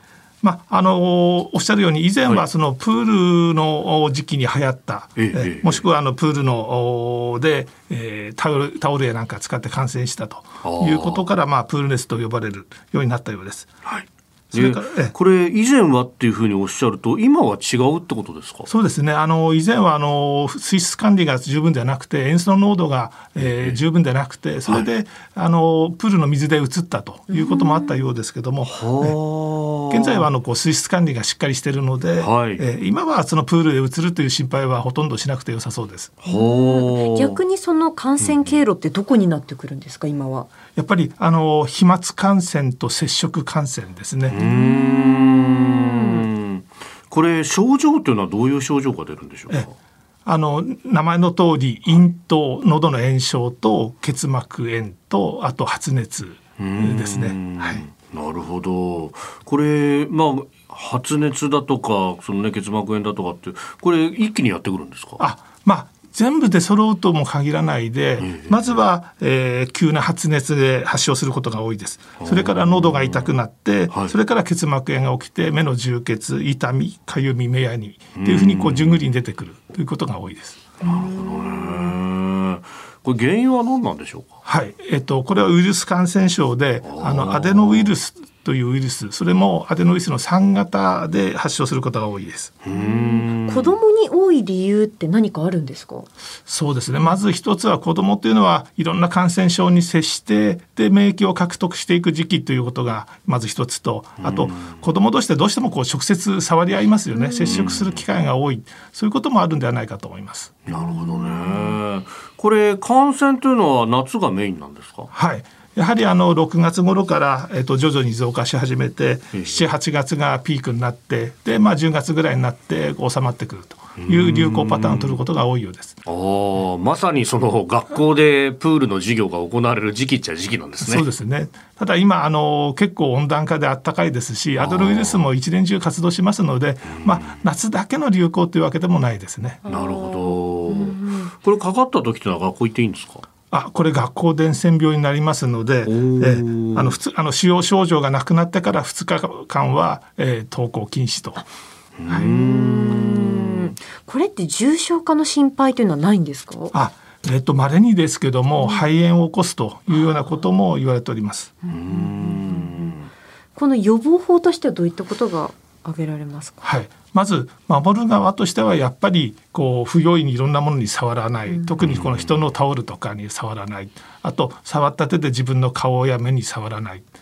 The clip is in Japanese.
まあ、あのおっしゃるように以前はそのプールの時期に流行った、はい、もしくはあのプールので、えー、タオルタオルやなんか使って感染したということから、まあ、プール熱と呼ばれるようになったようです。はいこれ以前はっていうふうにおっしゃると今は違うってことですか？そうですね。あの以前はあの水質管理が十分ではなくて塩素濃度が、えー、十分でなくてそれで、はい、あのプールの水で移ったということもあったようですけども、ね、現在はあのこう水質管理がしっかりしているので、はい、えー、今はそのプールで移るという心配はほとんどしなくて良さそうです。逆にその感染経路ってどこになってくるんですか今は？やっぱりあの飛沫感染と接触感染ですね。これ症状というのはどういう症状が出るんでしょうか？あの名前の通り咽頭喉の炎症と結膜炎とあと発熱ですね。はい。なるほど。これまあ発熱だとかそのね結膜炎だとかってこれ一気にやってくるんですか？あまあ全部で揃うとも限らないで、まずは、えー、急な発熱で発症することが多いです。それから喉が痛くなって、それから結膜炎が起きて目の充血、痛み、かゆみ、目やにっていうふうにこう順繰りに出てくるということが多いです。なるほどね。これ原因は何なんでしょうか？はい、えっとこれはウイルス感染症で、あのアデノウイルスというウイルスそれもアデノウイルスの3型で発症することが多いです。子供に多い理由って何かあるんですか？そうですね。まず一つは子供というのはいろんな感染症に接してで免疫を獲得していく時期ということがまず一つとあと子供同士でどうしてもこう直接触り合いますよね。接触する機会が多い。そういうこともあるんではないかと思います。なるほどね。これ感染というのは夏がメインなんですか？はいやはりあの6月頃から、えっと、徐々に増加し始めて78月がピークになってで、まあ、10月ぐらいになって収まってくるという流行パターンを取ることが多いようです。あまさにその学校でプールの授業が行われる時期っちゃ時期なんですね。そうですね。ただ今あの結構温暖化で暖かいですしアドロウイルスも一年中活動しますのでまあ、夏だけの流行というわけでもないですね。なるほど。これかかった時というのは学校行っていいんですか？あこれ学校伝染病になりますので、えー、あの普通あの使用症状がなくなってから2日間は、えー、登校禁止と。はい、これって重症化の心配というのはないんですか？あえっと稀にですけども、肺炎を起こすというようなことも言われております。この予防法としてはどういったことが挙げられますか？はい。まず守る側としてはやっぱりこう不用意にいろんなものに触らない、特にこの人のタオルとかに触らない。あと触った手で自分の顔や目に触らない。